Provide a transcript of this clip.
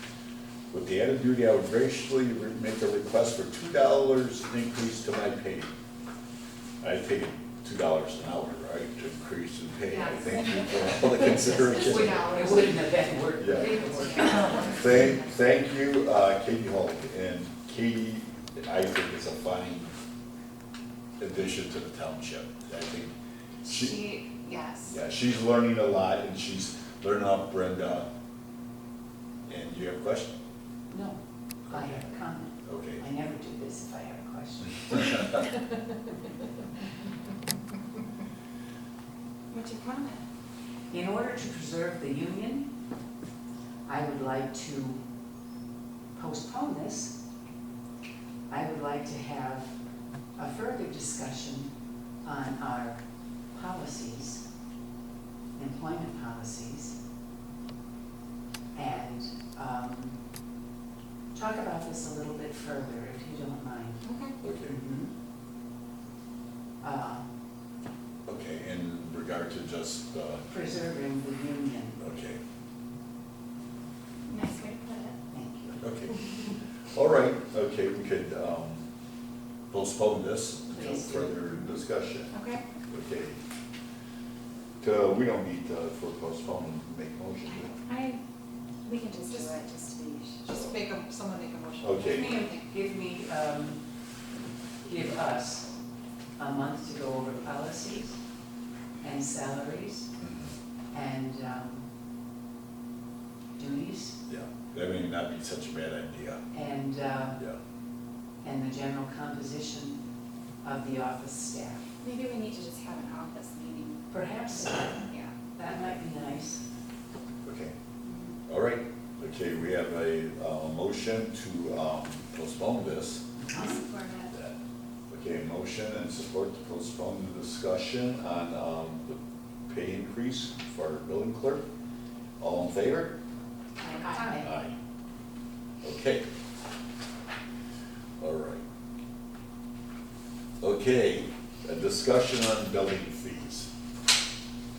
With the added duty, I would graciously re- make a request for two dollars increase to my pay. I think two dollars an hour, right, to increase in pay, I think, for all the consideration. Two It dollars. wouldn't have been worth Yeah. Thank, thank you, uh, Katie Holt, and Katie, I think is a fine addition to the township. I think she, She, yes. yeah, she's learning a lot, and she's learning off Brenda. And you have a question? No, I have a comment. Okay. I never do this if I have a question. What's your comment? In order to preserve the union, I would like to postpone this. I would like to have a further discussion on our policies, employment policies, and um, talk about this a little bit further, if you don't mind. Okay. Okay, Uh, okay, in regard to just, uh, Preserving the union, okay, Nice way to put it. thank you. okay. All right, okay, we could, um, postpone this until Please do. further discussion. Okay. Okay. To, we don't need to, for postpone, make motion. do I, we can just do Just- it, just to be. Just make a, someone make a motion. Okay. Give me a- Give me, um, give us a month to go over policies and salaries we? Mm-hmm. Mhm. and, um, duties Yeah, that may not be such a bad idea, and, uh, yeah. and the general composition of the office staff. Maybe we need to just have an office meeting, Perhaps yeah. that might be nice. Okay. All right, okay, we have a, uh motion to, um, postpone this. I'll Um, support it. Okay, motion and support to postpone the discussion on, um, the pay increase for our building clerk. All in favor? Aye. Aye. Okay. All right. Okay, a discussion on building fees.